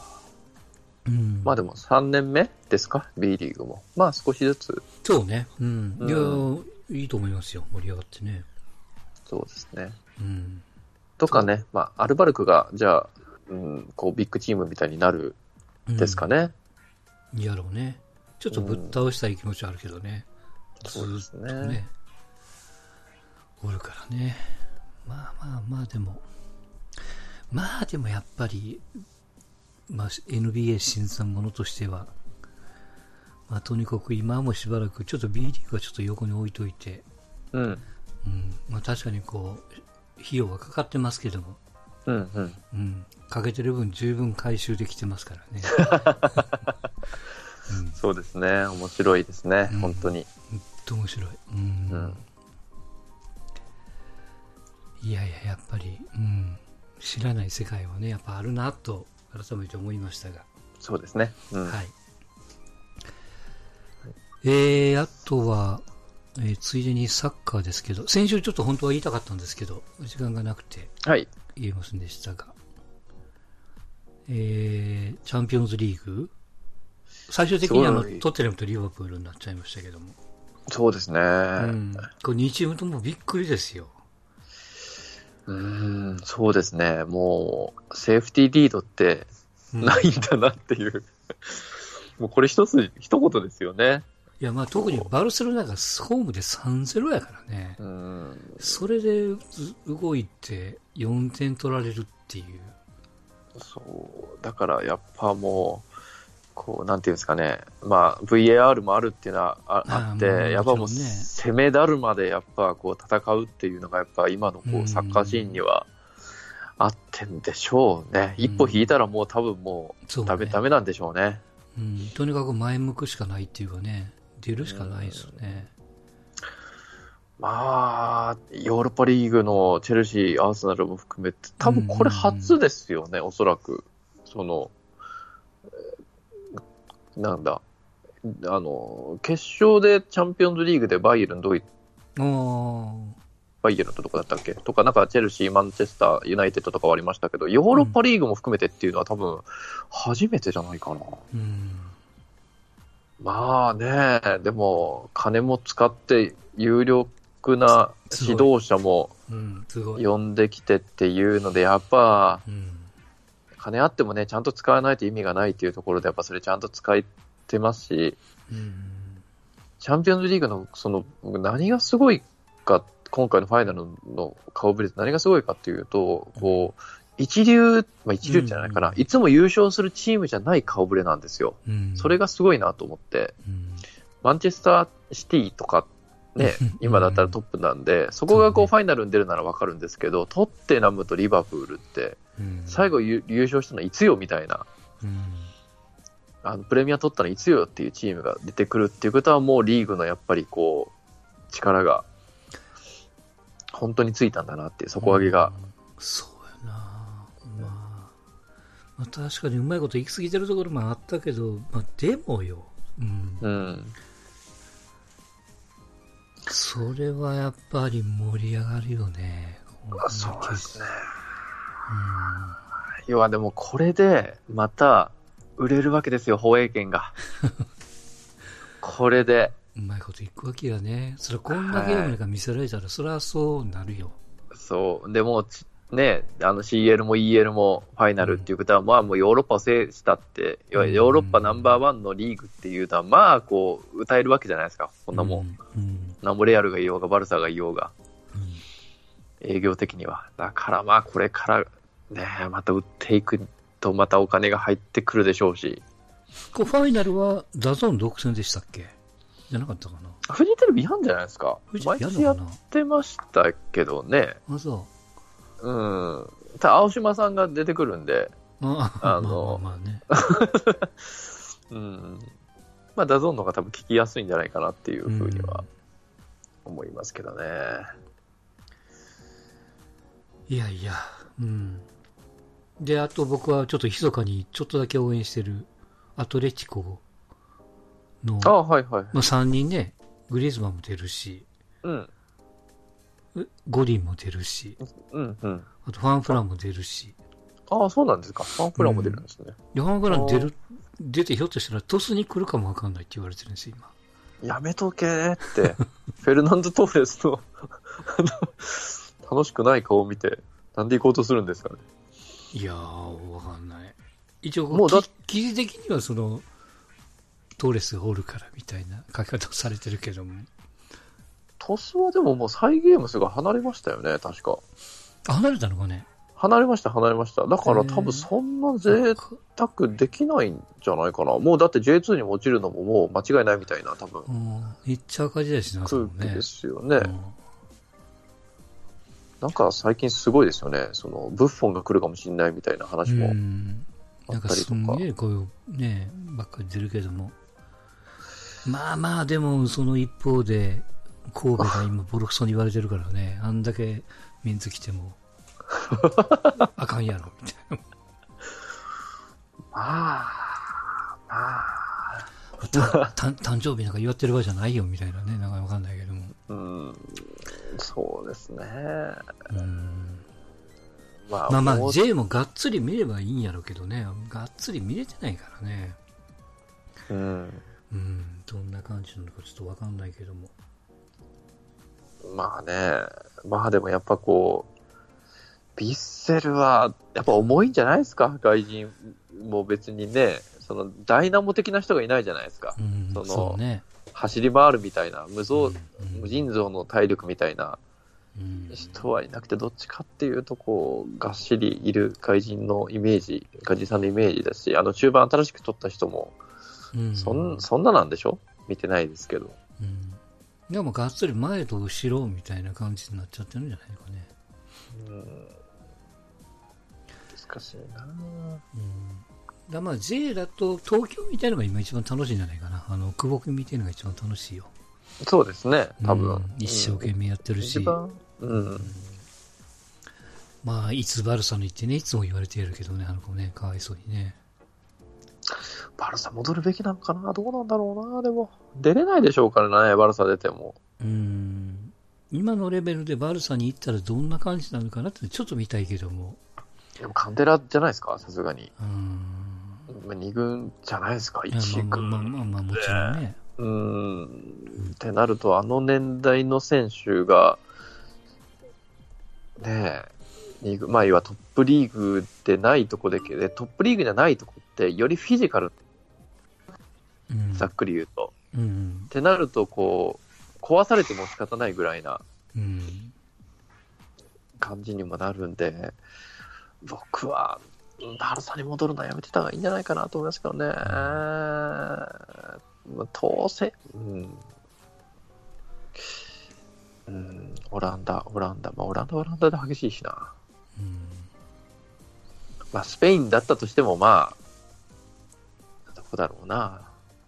うん、まあでも3年目ですか ?B リーグも。まあ少しずつ、そうね。うん。うんいやー、いいと思いますよ。盛り上がってね。そうですね。うん。とかね、まあアルバルクが、じゃあ、うん、こうビッグチームみたいになるですかね。ね。やろうね。ちょっとぶっ倒したい気持ちはあるけどね。ずそうでーすっとね。ね。おるからね。まあまあまあ、でも。まあでもやっぱり、まあ、NBA 新参者としては、まあ、とにかく今はもうしばらくちょっと B リーグはちょっと横に置いといて、うん。うんまあ、確かにこう費用はかかってますけども、うんうん。うん、かけてる分十分回収できてますから ね、うん、そうですね。面白いですね。うん本当に。ほんと面白い、うんうんいやいややっぱり、うん、知らない世界はねやっぱあるなと改めて思いましたが、そうですね。うん。はい。えー、あとは、えーついでにサッカーですけど、先週ちょっと本当は言いたかったんですけど、時間がなくてはい。言えませんでしたが、えー、チャンピオンズリーグ最終的にあのそうなんだトッテナムとリバプールになっちゃいましたけども、そうですね。うん、これ2チームともびっくりですよ。うーん、そうですね。もう、セーフティーリードってうんないんだなっていう。 もうこれ一つ、一言ですよね。いやまあ特にバルセロナがホームで3-0やからね。うーん、それでう動いて4点取られるっていう。そう。だからやっぱもう、こう、なんていうんですかね。まあ、VAR もあるっていうのはああーあって、まあやっぱももう、ちろんね攻めだるまでやっぱこう、戦うっていうのがやっぱ今のうこんう、サッカーシーンにはあってんでしょうね。一歩引いたらもう多分もそうう、ねダメ、ダメなんでしょうね。うん。とにかく前向くしかないっていうかね、出るしかないですよね。まあ、ヨーロッパリーグのチェルシー、アーセナルも含めて、多分これ初ですよね、おそらく。その、えーなんだ、あの、決勝でチャンピオンズリーグでバイエルン、ドイツ、あーバイエルンとかだったっけとか、なんかチェルシー、マンチェスター、ユナイテッドとかはありましたけど、ヨーロッパリーグも含めてっていうのは多分初めてじゃないかな。うん。まあね、でも、金も使って有力な指導者も、うん。すごい。呼んできてっていうので、やっぱ、うん。金あってもね、ちゃんと使わないと意味がないっていうところで、やっぱそれちゃんと使ってますし、うん。チャンピオンズリーグの、その、何がすごいか、今回のファイナルの顔ぶれって何がすごいかっていうと、こう、一流、まあ一流じゃないかな、うんいつも優勝するチームじゃない顔ぶれなんですよ。うん。それがすごいなと思って、うん、マンチェスターシティとか、ね、今だったらトップなんで、そこがこうファイナルに出るならわかるんですけど、トッテナムとリバプールって、うん、最後優優勝したのいつよみたいな、うん。あのプレミア取ったのいつよっていうチームが出てくるっていうことは、もうリーグのやっぱりこう、力が、本当についたんだなっていう、底上げうん。が。そうやな。まあ、まあ、確かにうまいこと行き過ぎてるところもあったけど、まあでもよ。うん。うん。それはやっぱり盛り上がるよね。そうですね。うん要はでもこれで、また、売れるわけですよ、放映権 が。これで、うまいこといくわけやね。それこんなゲームが見せられたら、それはそうなるよ。そう。でもうち、ね、あの CL も EL もファイナルっていうことは、まあもうヨーロッパを制したって、いわゆるヨーロッパナンバーワンのリーグっていうのは、まあこう、歌えるわけじゃないですか。こんなもん。ん。うん。なんぼレアルがいようが、バルサがいようが、うん営業的には。だからまあこれから、ね、また売っていくと、またお金が入ってくるでしょうし。こうファイナルは、ダゾーン独占でしたっけじゃなかったかな。フジテレビやんじゃないですか。フジ毎やる年やのっかなてましたけどね。あ、そうん。ただ青島さんが出てくるんで、う。あ、あまあのまあまあね。うん。まあ、ダゾーンの方が多分聞きやすいんじゃないかなっていうふうには思いますけどね。いやいや。うん。で、あと僕はちょっと密かにちょっとだけ応援してるアトレティコの、あはいはい。まあ3人ね、グリーズマンも出るし、うん、ゴディンも出るし、うん、うん。あとファンフランも出るし、ああ、そうなんですか。ファンプランも出るんですね。ヨハン・グラン出る、出てひょっとしたらトスに来るかもわかんないって言われてるんですよ、今。やめとけーって、 フェルナンド・トーレスの あの楽しくない顔を見て、なんで行こうとするんですかね。いやー、わかんない。一応、ももううだ記事的にはその、トーレスがおるからみたいな書き方をされてるけども。トスはでももうサイ・ゲームスが離れましたよね、確か。あ離れたのかね離れました、離れました。だからへー多分そんな贅沢できないんじゃないかな。もうだって J2 にも落ちるのももう間違いないみたいな多分うん、めっちゃ赤字だしな、空そ気れもですよね。うんなんか最近すごいですよね。そのブッフォンが来るかもしれないみたいな話もん、あなんっかたりすとんか。げえこういうねばっかり出るけどもまあまあでもその一方で神戸が今ボロクソに言われてるからねあんだけメンツ来て もあかんやろみたいまあ、まあ、なた誕生日なんか祝ってる場合じゃないよみたいなねなんかわかんないけどもうん、そうですね。うんまあ、まあまもあう J もがっつり見ればいいんやろうけどねがっつり見れてないからねうん、うんどんな感じなのかちょっとわかんないけどもまあね、まあでもやっぱこう、ヴィッセルは、やっぱ重いんじゃないですか外人も別にね、そのダイナモ的な人がいないじゃないですかう。んそのそうね走り回るみたいな、無造、うん無尽蔵の体力みたいなうん人はいなくて、どっちかっていうと、こう、がっしりいる外人のイメージ、外人さんのイメージだし、あの中盤新しく取った人も、うんそんそんななんでしょ見てないですけど。うんでもがっつり前と後ろみたいな感じになっちゃってるんじゃないかね。うん、難しいなうん、だまあ J だと東京みたいのが今一番楽しいんじゃないかな。あの、久保君みたいのが一番楽しいよ。そうですね、多分。うん一生懸命やってうんるし、一番、うん。まあ、いつバルサに行ってね、いつも言われてやるけどね、あの子ね、かわいそうにね。バルサ戻るべきなんかなどうなんだろうなでも、出れないでしょうからね、バルサ出ても。うん。今のレベルでバルサに行ったらどんな感じなのかなってちょっと見たいけども。でも、カンテラじゃないですかさすがに。うん。まあ、2軍じゃないですかいや ?1 まあまあまあ軍。まあ、もちろんね。うん。ってなると、あの年代の選手が、ねえ、2軍、まあ、要はトップリーグでないとこでけで、トップリーグじゃないとこって、よりフィジカル、うん。ざっくり言うと。うんっ。てなると、こう、壊されても仕方ないぐらいなうん。感じにもなるんで、僕は、うんバルサに戻るのはやめてた方がいいんじゃないかなと思いますけどね。まあ当選、うん。うん、オランダ、オランダ、まあ、オランダ、オランダで激しいしな。うんまあ、スペインだったとしても、まあ、どこだろうな。